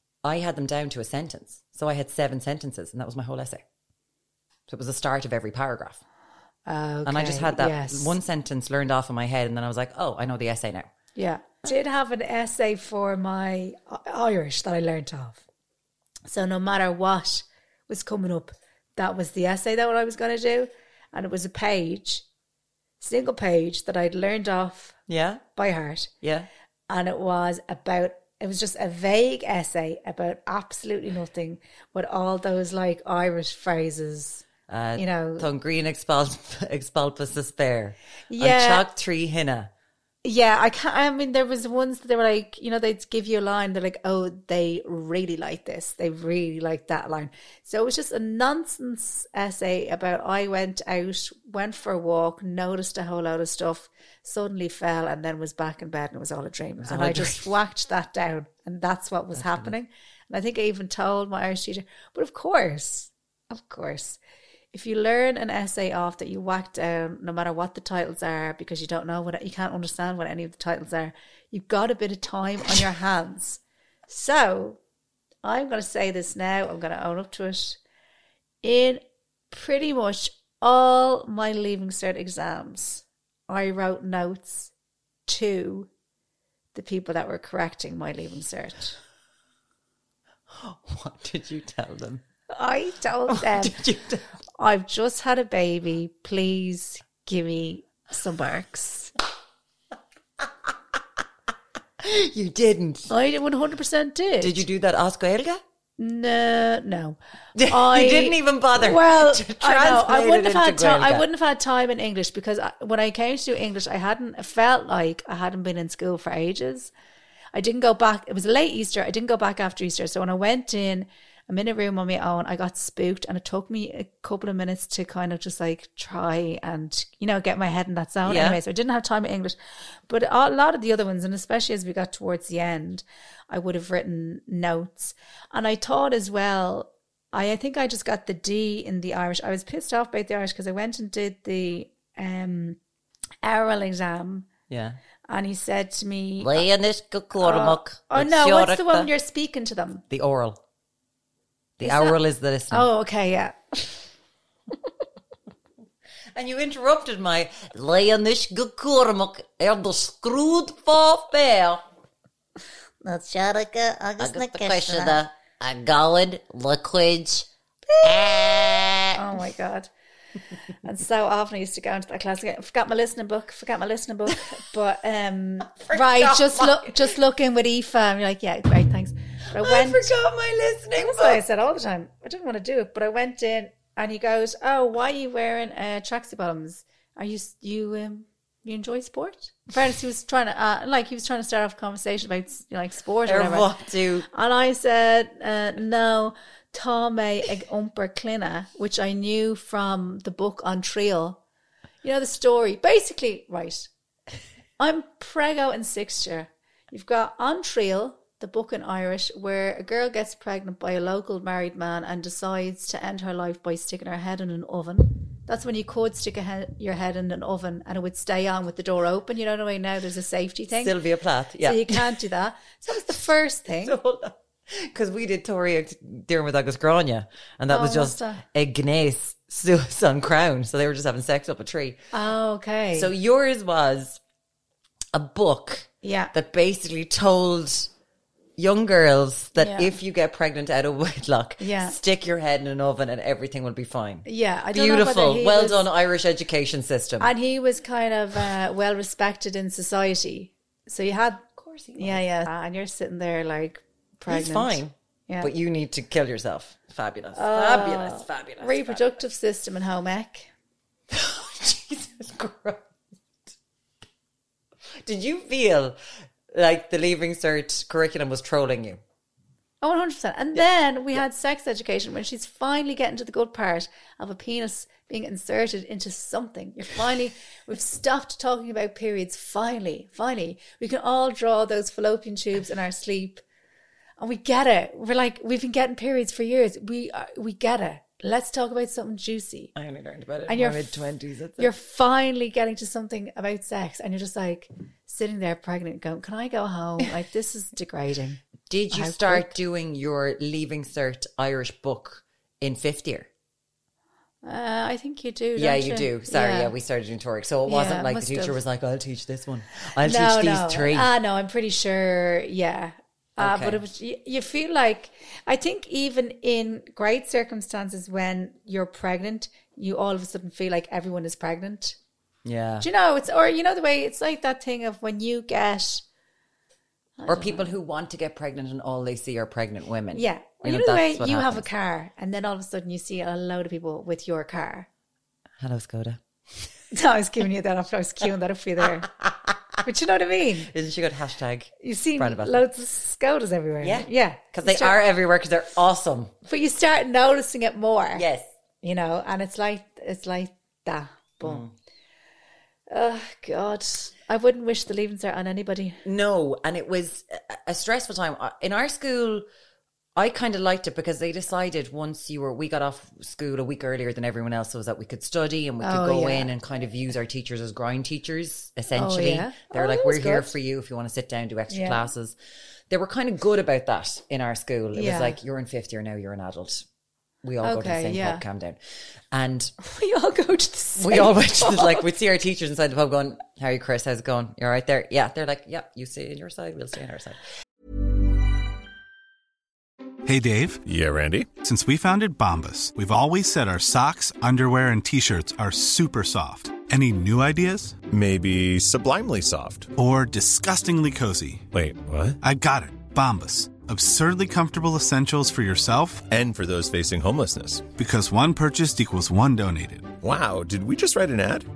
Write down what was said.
I had them down to a sentence. So I had seven sentences, and that was my whole essay. So it was the start of every paragraph. Okay. And I just had that yes. one sentence learned off in my head, and then I was like, oh, I know the essay now. Yeah. Did have an essay for my I- Irish that I learnt off. So no matter what was coming up, that was the essay that I was going to do. And it was a page, single page that I'd learned off Yeah. by heart. Yeah. And it was about, it was just a vague essay about absolutely nothing with all those like Irish phrases, Uh, you know. Tón green expulp- expulpus despair. Yeah. An chalk tree hinna. Yeah, I can't. I mean, there was ones that they were like, you know, they'd give you a line. They're like, oh, they really like this. They really like that line. So it was just a nonsense essay about I went out, went for a walk, noticed a whole lot of stuff, suddenly fell, and then was back in bed, and it was all a dream. and all a I just whacked that down, and that's what was happening. And I think I even told my Irish teacher, but of course, of course. If you learn an essay off that you whack down, no matter what the titles are, because you don't know what you can't understand what any of the titles are, you've got a bit of time on your hands. So I'm going to say this now. I'm going to own up to it. In pretty much all my Leaving Cert exams, I wrote notes to the people that were correcting my Leaving Cert. What did you tell them? I Oh, told them. Did you tell I've just had a baby. Please give me some marks. You didn't. I 100% did. Did you do that Oscar Elga? No, no. You didn't even bother Well, to I, know. translate I it wouldn't have had into time. I Gaelga. wouldn't have had time in English because I, when I came to do English, I hadn't I felt like I hadn't been in school for ages. I didn't go back. It was late Easter. I didn't go back after Easter. So when I went in, I'm in a room on my own. I got spooked, and it took me a couple of minutes to kind of just like try and you know get my head in that zone. Yeah. Anyway, so I didn't have time in English, but a lot of the other ones, and especially as we got towards the end, I would have written notes, and I thought as well. I, I think I just got the D in the Irish. I was pissed off about the Irish because I went and did the um, oral exam, Yeah. and he said to me, Lay in this cucurmuck. Oh no, what's the one when you're speaking to them? The oral. The Is that- oral is the listening. Oh, okay, yeah. And you interrupted my Er lay in this cucurmuck and the screwed for fair. That's Sharika I got the Augustnakishna. question of a gallon liquids. Eh. Oh my god. And so often I used to go into that class again. Forgot my listening book. Forgot my listening book. But um, right, just look, just look in with Aoife. And you're like, yeah, great, thanks. But I went. forgot my listening That's what I said all the time. I didn't want to do it, but I went in, and he goes, "Oh, why are you wearing uh, tracksuit bottoms? Are you you um you enjoy sport?" In fairness, he was trying to uh, like he was trying to start off a conversation about you know, like sport or Or whatever. what do? And I said, uh, no, Tome ag umper clina, which I knew from the book on Trial. You know the story. Basically, right. I'm prego in sixth year. You've got on Trial, the book in Irish, where a girl gets pregnant by a local married man and decides to end her life by sticking her head in an oven. That's when you could stick a he- your head in an oven and it would stay on with the door open. You know the way now there's a safety thing. Sylvia Plath. Yeah. So you can't do that. So that was the first thing. Because we did Tory Dermot Agus Grania, and that was Oh, just what's a Gneis Susan Crown. So they were just having sex up a tree. Oh, okay. So yours was a book yeah, that basically told young girls that Yeah. if you get pregnant out of wedlock, Yeah. stick your head in an oven and everything will be fine. yeah. I don't know whether Beautiful. he Well was- done, Irish education system. And he was kind of uh, well respected in society. So you had, of course, he yeah, yeah. Uh, and you're sitting there like pregnant. He's fine, Yeah. Uh, but you need to kill yourself. Fabulous. fabulous. Fabulous. Reproductive system and home ec. Jesus Christ. Did you feel like the Leaving Cert curriculum was trolling you? Oh, 100%. And then we had sex education when she's finally getting to the good part of a penis being inserted into something. You're finally, we've stopped talking about periods. Finally, finally, we can all draw those fallopian tubes in our sleep. And we get it. We're like, we've been getting periods for years. We are, we get it. Let's talk about something juicy. I only learned about it And in you're my mid 20s. You're finally getting to something about sex, and you're just like sitting there pregnant, going, "Can I go home? Like this is degrading." Did you How start doing your Leaving Cert Irish book in fifth year? Uh, I think you do. yeah, don't you do. Sorry, yeah. Yeah. we started doing Toric. So it Yeah, wasn't like the must teacher have. was like, I'll teach this one. I'll teach these no. three. Ah, no, I'm pretty sure. Yeah. Uh, Okay. But it was, you, you feel like, I think even in great circumstances when you're pregnant, you all of a sudden feel like everyone is pregnant. yeah. Do you know? It's, or you know, the way it's like that thing of when you get, Or people who want to get pregnant and all they see are pregnant women. yeah. You You know, know, the way that's what you have a happens. car and then all of a sudden you see a load of people with your car. Hello, Skoda. No, I was giving you that after I was queuing that up for you there. But you know what I mean? Isn't she good? Hashtag. You see Proud about that. loads of Skodas everywhere. Yeah. Yeah. Because they are everywhere because they're awesome. But you start noticing it more. Yes. you know, and it's like it's like that. But Mm. oh god, I wouldn't wish the leavings there on anybody. No, and it was a- a stressful time Uh, in our school. I kind of liked it because they decided once you were we got off school a week earlier than everyone else, so that we could study and we could Oh, go yeah. Oh, in and kind of use our teachers as grind teachers. Essentially, yeah. they're Oh, like, that "We're was here good. for you if you want to sit down do extra Yeah. classes." They were kind of good about that in our school. It Yeah. was like, "You're in fifth year now, you're an adult. We all go to the Okay, same yeah. pub. Calm down." And We all go to the same we all went to like we'd see our teachers inside the pub going, How are you, Chris? How's it going? You're right there. Yeah. They're like, Yeah, you stay on your side, we'll stay on our side. Hey, Dave. Yeah, Randy. Since we founded Bombus, we've always said our socks, underwear, and t shirts are super soft. Any new ideas? Maybe sublimely soft. Or disgustingly cozy? Wait, what? I got it. Bombus. Absurdly comfortable essentials for yourself And for those facing homelessness. because one purchased equals one donated. Wow, did we just write an ad?